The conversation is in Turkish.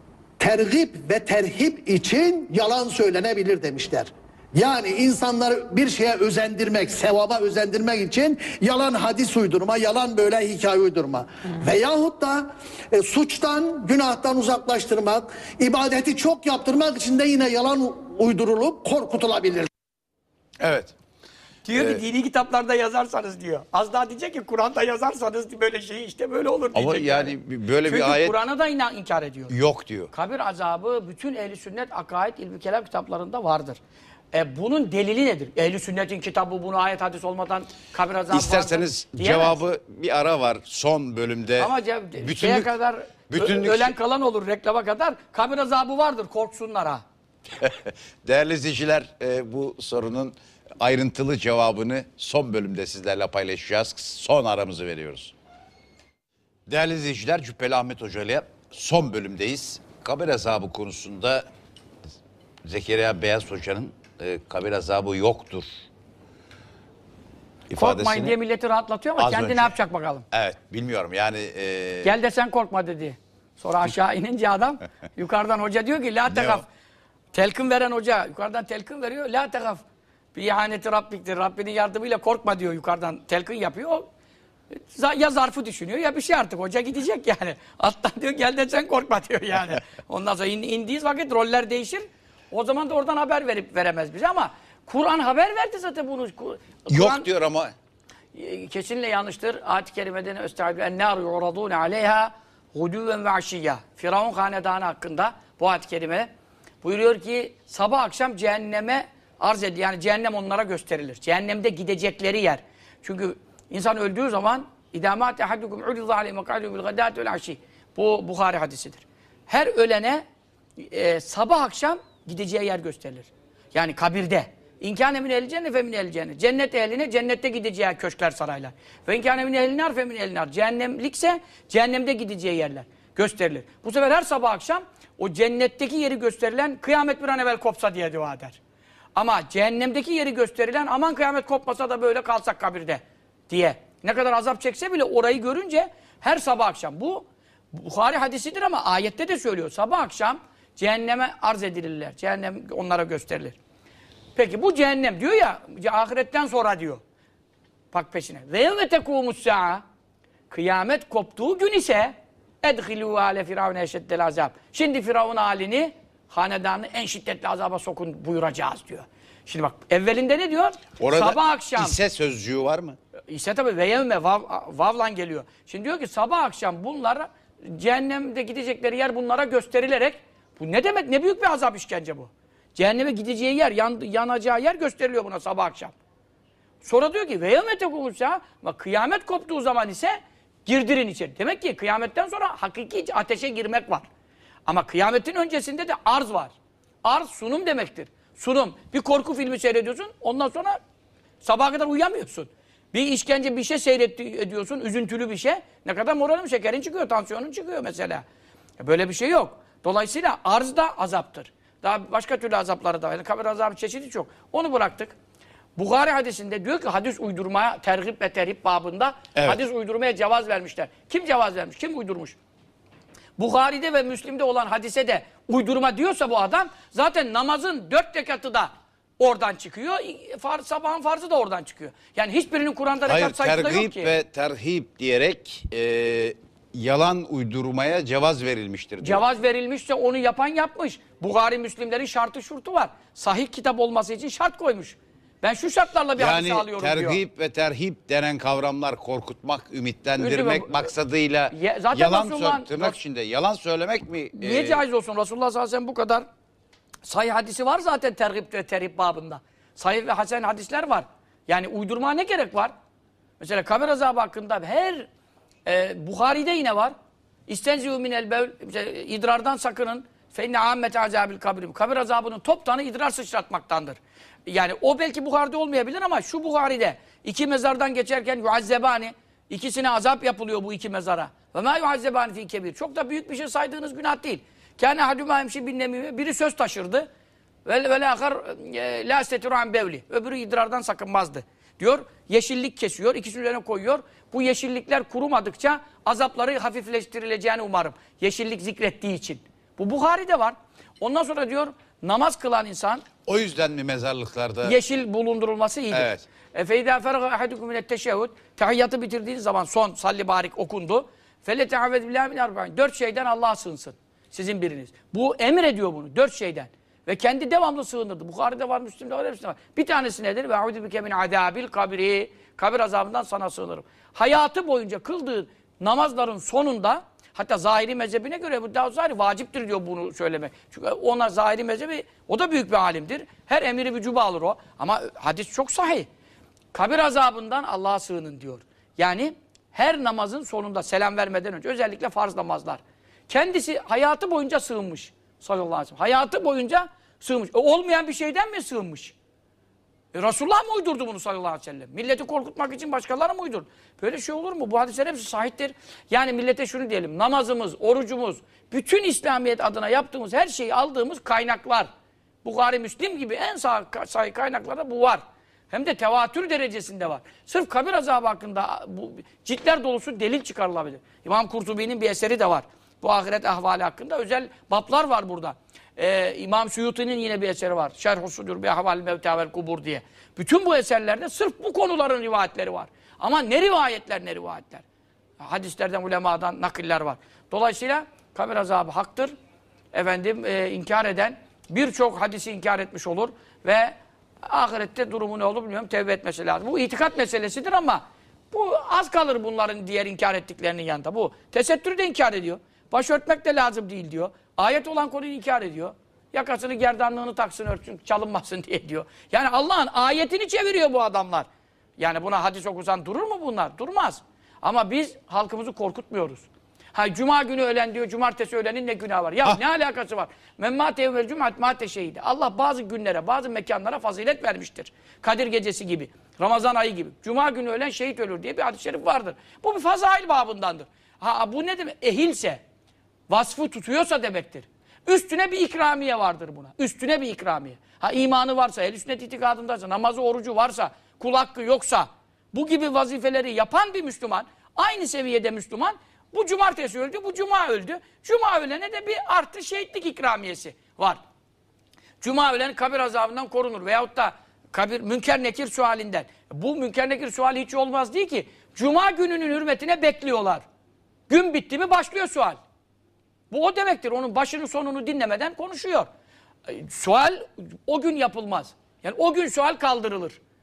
Tergip ve terhip için yalan söylenebilir demişler. Yani insanları bir şeye özendirmek, sevaba özendirmek için yalan hadis uydurma, yalan böyle hikaye uydurma. Veyahut da e, suçtan, günahtan uzaklaştırmak, ibadeti çok yaptırmak için de yine yalan uydurulup korkutulabilir. Evet. Diyor ki dini kitaplarda yazarsanız diyor. Az daha diyecek ki Kur'an'da yazarsanız böyle şey işte böyle olur diyecek. Ama yani böyle bir Çünkü ayet Kur'an'ı da inan, inkar ediyor. yok diyor. Kabir azabı bütün ehli sünnet akaid ilmi kelam kitaplarında vardır. E bunun delili nedir? Ehli sünnetin kitabı bunu ayet hadis olmadan kabir azabı İsterseniz vardır diyemez. cevabı bir ara var son bölümde. ama cev- şeye bütünlük, kadar bütünlük ölen kalan olur reklama kadar kabir azabı vardır korksunlar ha. Değerli izleyiciler e, bu sorunun ayrıntılı cevabını son bölümde sizlerle paylaşacağız. Son aramızı veriyoruz. Değerli izleyiciler Cübbeli Ahmet Hoca ile son bölümdeyiz. Kabir azabı konusunda Zekeriya Beyaz Hoca'nın e, kabir azabı yoktur Korkmayın diye milleti rahatlatıyor ama kendi önce. ne yapacak bakalım. Evet bilmiyorum yani e, Gel de sen korkma dedi. Sonra aşağı inince adam yukarıdan hoca diyor ki la tekaf. Telkin veren hoca yukarıdan telkin veriyor. La tekaf. Bir ihaneti Rabbiktir. Rabbinin yardımıyla korkma diyor yukarıdan. Telkin yapıyor. O, ya zarfı düşünüyor ya bir şey artık. Hoca gidecek yani. Alttan diyor gel de sen korkma diyor yani. Ondan sonra in, indiği vakit roller değişir. O zaman da oradan haber verip veremez bize ama Kur'an haber verdi zaten bunu. Kur- yok diyor ama e, kesinlikle yanlıştır. Ayet-i kerimede ne östaibu en nar yuradun aleyha huduven ve aşiyya. Firavun hanedanı hakkında bu ayet-i kerime buyuruyor ki sabah akşam cehenneme arz edilir. Yani cehennem onlara gösterilir. Cehennemde gidecekleri yer. Çünkü insan öldüğü zaman idamat ehaddukum uriza aleyhi mekadu bil gadati vel aşi. Bu Buhari hadisidir. Her ölene e, sabah akşam gideceği yer gösterilir. Yani kabirde. İmkâne min ehli cennet fe min ehli cennet. Cennet ehline cennette gideceği köşkler saraylar. Ve imkâne min ehli nar fe min ehli nar. Cehennemlikse cehennemde gideceği yerler gösterilir. Bu sefer her sabah akşam o cennetteki yeri gösterilen kıyamet bir an evvel kopsa diye dua eder. Ama cehennemdeki yeri gösterilen aman kıyamet kopmasa da böyle kalsak kabirde diye. Ne kadar azap çekse bile orayı görünce her sabah akşam. Bu Bukhari hadisidir ama ayette de söylüyor. Sabah akşam cehenneme arz edilirler. Cehennem onlara gösterilir. Peki bu cehennem diyor ya ahiretten sonra diyor. Bak peşine. Ve yevme tekûmus sa'a. Kıyamet koptuğu gün ise edhilû ale firavune eşeddel azab. Şimdi firavun halini hanedanını en şiddetli azaba sokun buyuracağız diyor. Şimdi bak evvelinde ne diyor? Orada sabah akşam. ise sözcüğü var mı? İse tabi ve yevme vav, vavlan geliyor. Şimdi diyor ki sabah akşam bunlara cehennemde gidecekleri yer bunlara gösterilerek bu ne demek ne büyük bir azap işkence bu. Cehenneme gideceği yer yan, yanacağı yer gösteriliyor buna sabah akşam. Sonra diyor ki ve yevme tekumuşsa kıyamet koptuğu zaman ise girdirin içeri. Demek ki kıyametten sonra hakiki ateşe girmek var. Ama kıyametin öncesinde de arz var. Arz sunum demektir. Sunum. Bir korku filmi seyrediyorsun ondan sonra sabaha kadar uyuyamıyorsun. Bir işkence bir şey seyrediyorsun üzüntülü bir şey. Ne kadar moralin şekerin çıkıyor, tansiyonun çıkıyor mesela. E Böyle bir şey yok. Dolayısıyla arz da azaptır. Daha başka türlü azapları da var. Yani kabir azabı çeşidi çok. Onu bıraktık. Bukhari hadisinde diyor ki hadis uydurmaya tergip ve terhip babında Evet. hadis uydurmaya cevaz vermişler. Kim cevaz vermiş? Kim uydurmuş? Bukhari'de ve Müslim'de olan hadise de uydurma diyorsa bu adam zaten namazın dört rekatı da oradan çıkıyor. Far, sabahın farzı da oradan çıkıyor. Yani hiçbirinin Kur'an'da Hayır rekat sayısı da yok ki. ve terhip diyerek e, yalan uydurmaya cevaz verilmiştir diyor. Cevaz verilmişse onu yapan yapmış. Bukhari Müslimlerin şartı şurtu var. Sahih kitap olması için şart koymuş. Ben şu şartlarla bir hadise yani alıyorum diyor. tergip ve terhip denen kavramlar korkutmak, ümitlendirmek mi? maksadıyla Ya- zaten yalan sö- tırnak içinde yalan söylemek mi? Niye e, caiz olsun? Resulullah sallallahu aleyhi ve sellem bu kadar sahih hadisi var zaten tergip ve terhip babında. Sahih ve hasen hadisler var. Yani uydurmaya ne gerek var? Mesela kabir azabı hakkında her e, Bukhari'de yine var. İstenzihu minel bevl mesela idrardan sakının. Fe inne ammete azabil kabri. Kabir azabının toptanı idrar sıçratmaktandır. Yani o belki Bukhari'de olmayabilir ama şu Bukhari'de iki mezardan geçerken yuazzebani ikisine azap yapılıyor bu iki mezara. Ve ma yuazzebani fi kebir. Çok da büyük bir şey saydığınız günah değil. Kâne hadûmâ hemşi bin nemîmi. Biri söz taşırdı. Ve ve lâkar e, lâ an bevli. Öbürü idrardan sakınmazdı. Diyor yeşillik kesiyor. ikisinin üzerine koyuyor. Bu yeşillikler kurumadıkça azapları hafifleştirileceğini umarım. Yeşillik zikrettiği için. Bu Bukhari'de var. Ondan sonra diyor namaz kılan insan O yüzden mi mezarlıklarda? yeşil bulundurulması iyidir. Evet. E feyda ferga ahadukum minet teşehhud. Tahiyyatı bitirdiğiniz zaman son salli barik okundu. Fele teavved billahi min arba'in. Dört şeyden Allah'a sığınsın. Sizin biriniz. Bu emrediyor bunu. Dört şeyden. Ve kendi devamlı sığınırdı. Bukhari'de var, Müslim'de var, hepsinde var. Bir tanesi nedir? Ve audu bike min adabil kabri. Kabir azabından sana sığınırım. Hayatı boyunca kıldığı namazların sonunda hatta zahiri mezhebine göre bu daha zahiri vaciptir diyor bunu söylemek. Çünkü ona zahiri mezhebi o da büyük bir alimdir. Her emiri vücuba alır o. Ama hadis çok sahih. Kabir azabından Allah'a sığının diyor. Yani her namazın sonunda selam vermeden önce özellikle farz namazlar. Kendisi hayatı boyunca sığınmış sallallahu aleyhi ve sellem. Hayatı boyunca sığınmış. E, olmayan bir şeyden mi sığınmış? E, Resulullah mı uydurdu bunu sallallahu aleyhi ve sellem? Milleti korkutmak için başkaları mı uydurdu? Böyle şey olur mu? Bu hadisler hepsi sahiptir. Yani millete şunu diyelim. Namazımız, orucumuz, bütün İslamiyet adına yaptığımız her şeyi aldığımız kaynaklar. Bukhari, Müslim gibi en sahih kaynaklarda bu var. Hem de tevatür derecesinde var. Sırf kabir azabı hakkında bu ciltler dolusu delil çıkarılabilir. İmam Kurtubi'nin bir eseri de var. Bu ahiret ahvali hakkında özel bablar var burada. Ee, İmam Suyuti'nin yine bir eseri var. Şerh-u Sudur bi ahval mevta vel kubur diye. Bütün bu eserlerde sırf bu konuların rivayetleri var. Ama ne rivayetler ne rivayetler. Hadislerden, ulemadan nakiller var. Dolayısıyla kabir azabı haktır. Efendim e, inkar eden birçok hadisi inkar etmiş olur ve ahirette durumu ne olur bilmiyorum tevbe etmesi lazım. Bu itikat meselesidir ama bu az kalır bunların diğer inkar ettiklerinin yanında. Bu tesettürü de inkar ediyor. Başörtmek de lazım değil diyor. Ayet olan konuyu inkar ediyor. Yakasını gerdanlığını taksın örtsün çalınmasın diye diyor. Yani Allah'ın ayetini çeviriyor bu adamlar. Yani buna hadis okusan durur mu bunlar? Durmaz. Ama biz halkımızı korkutmuyoruz. Ha cuma günü ölen diyor, cumartesi ölenin ne günah var? Ya ne alakası var? Men mâte yevmel cumat mâte şehidi. Allah bazı günlere, bazı mekanlara fazilet vermiştir. Kadir gecesi gibi, Ramazan ayı gibi. Cuma günü ölen şehit ölür diye bir hadis-i şerif vardır. Bu bir fazail babındandır. Ha bu ne demek? Ehilse, vasfı tutuyorsa demektir. Üstüne bir ikramiye vardır buna. Üstüne bir ikramiye. Ha imanı varsa, el sünnet itikadındaysa, namazı, orucu varsa, kul hakkı yoksa, bu gibi vazifeleri yapan bir Müslüman, aynı seviyede Müslüman, bu cumartesi öldü, bu cuma öldü. Cuma ölene de bir artı şehitlik ikramiyesi var. Cuma ölen kabir azabından korunur. Veyahut da kabir münker nekir sualinden. Bu münker nekir suali hiç olmaz değil ki. Cuma gününün hürmetine bekliyorlar. Gün bitti mi başlıyor sual. Bu o demektir. Onun başını sonunu dinlemeden konuşuyor. E, Sual o gün yapılmaz. Yani o gün sual kaldırılır.